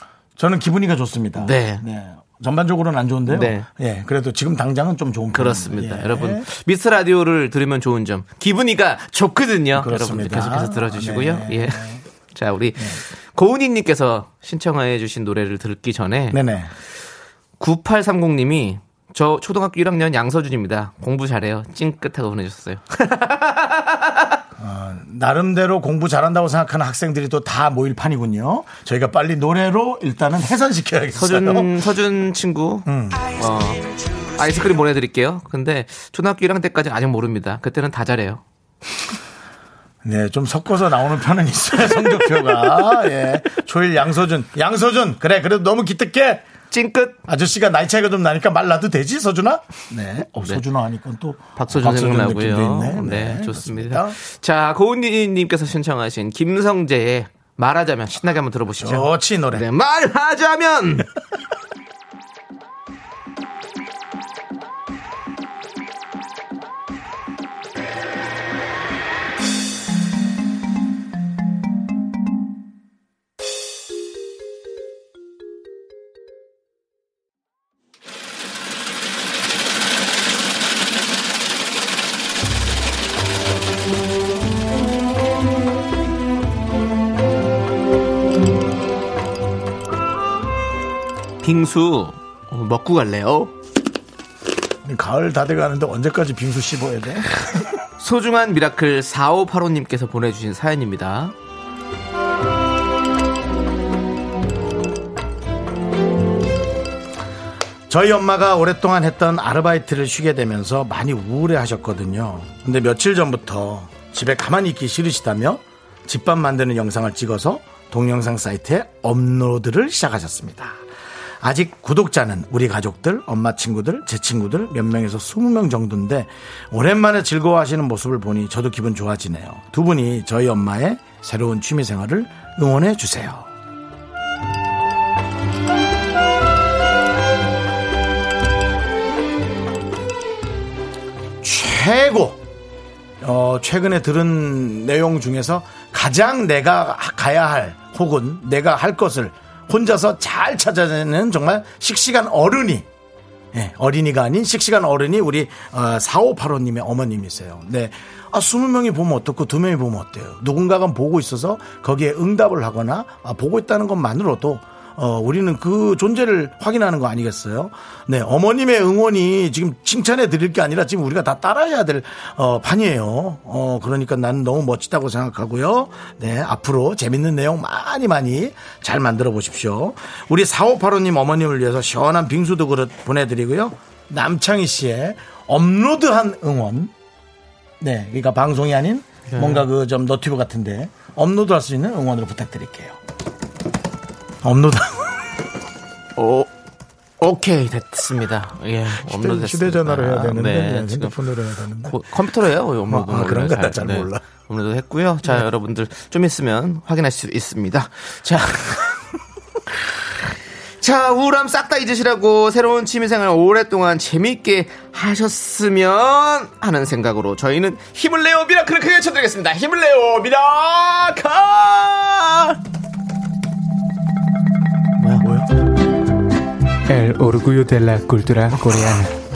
저는 기분이가 좋습니다. 네. 전반적으로는 안 좋은데요. 네. 예, 그래도 지금 당장은 좀 좋은 그렇습니다. 편입니다. 예. 여러분, 미스 라디오를 들으면 좋은 점. 기분이가 좋거든요. 그렇습니다. 여러분 계속해서 들어주시고요. 네. 예. 자, 우리 고은희님께서 신청해 주신 노래를 듣기 전에 네네. 9830님이 저 초등학교 1학년 양서준입니다. 공부 잘해요. 찡긋하고 보내주셨어요. 나름대로 공부 잘한다고 생각하는 학생들이 또 다 모일 판이군요. 저희가 빨리 노래로 일단은 해산시켜야겠어요. 음. 서준, 서준 친구, 어, 아이스크림 보내드릴게요. 근데 초등학교 1학년 때까지 아직 모릅니다. 그때는 다 잘해요. 네, 좀 섞어서 나오는 편은 있어요, 성적표가. 예. 조일 양서준. 양서준! 그래, 그래도 너무 기특해! 찡긋! 아저씨가 나이 차이가 좀 나니까 말라도 되지, 서준아? 네. 어, 네. 서준아 하니까 또. 박소준 생각나고요. 느낌도 있네. 네, 좋습니다. 그렇습니다. 자, 고은이님께서 신청하신 김성재의 말하자면 신나게 한번 들어보시죠. 좋지, 이 노래. 네, 말하자면 빙수 어, 먹고 갈래요? 가을 다 돼가는데 언제까지 빙수 씹어야 돼? 소중한 미라클 4585님께서 보내주신 사연입니다. 저희 엄마가 오랫동안 했던 아르바이트를 쉬게 되면서 많이 우울해 하셨거든요. 근데 며칠 전부터 집에 가만히 있기 싫으시다며 집밥 만드는 영상을 찍어서 동영상 사이트에 업로드를 시작하셨습니다. 아직 구독자는 우리 가족들, 엄마 친구들, 제 친구들 몇 명에서 20명 정도인데 오랜만에 즐거워하시는 모습을 보니 저도 기분 좋아지네요. 두 분이 저희 엄마의 새로운 취미 생활을 응원해 주세요. 최고 어, 최근에 들은 내용 중에서 가장 내가 가야 할 혹은 내가 할 것을 혼자서 잘 찾아내는 정말 씩씩한 어른이 예, 어린이가 아닌 씩씩한 어른이 우리 어, 4585님의 어머님이세요. 네. 아, 20명이 보면 어떻고 2명이 보면 어때요? 누군가가 보고 있어서 거기에 응답을 하거나 아, 보고 있다는 것만으로도 어, 우리는 그 존재를 확인하는 거 아니겠어요? 네, 어머님의 응원이 지금 칭찬해 드릴 게 아니라 지금 우리가 다 따라야 될 어, 판이에요. 어, 그러니까 나는 너무 멋지다고 생각하고요. 네, 앞으로 재밌는 내용 많이 많이 잘 만들어 보십시오. 우리 4585님 어머님을 위해서 시원한 빙수도 그릇 보내드리고요. 남창희 씨의 업로드한 응원. 네, 그러니까 방송이 아닌 네. 뭔가 그 좀 너튜브 같은데 업로드 할 수 있는 응원으로 부탁드릴게요. 업로드. 어, 오케이 됐습니다. 예, 업로드 됐습니다. 휴대전화로 해야 네, 되는데 네, 지금 핸드폰으로 해야 되는데 고- 뭐, 컴퓨터로 해요. 업로드 아, 그런가? 나잘 몰라. 네. 네. 업로드 했고요. 자 여러분들 좀 있으면 확인할 수 있습니다. 자. 자, 우울함 싹 다 잊으시라고 새로운 취미생활 오랫동안 재미있게 하셨으면 하는 생각으로 저희는 힘을 내요 미라클을 크게 쳐드리겠습니다. 힘을 내요 미라클! 뭐야? El orgullo de la cultura coreana.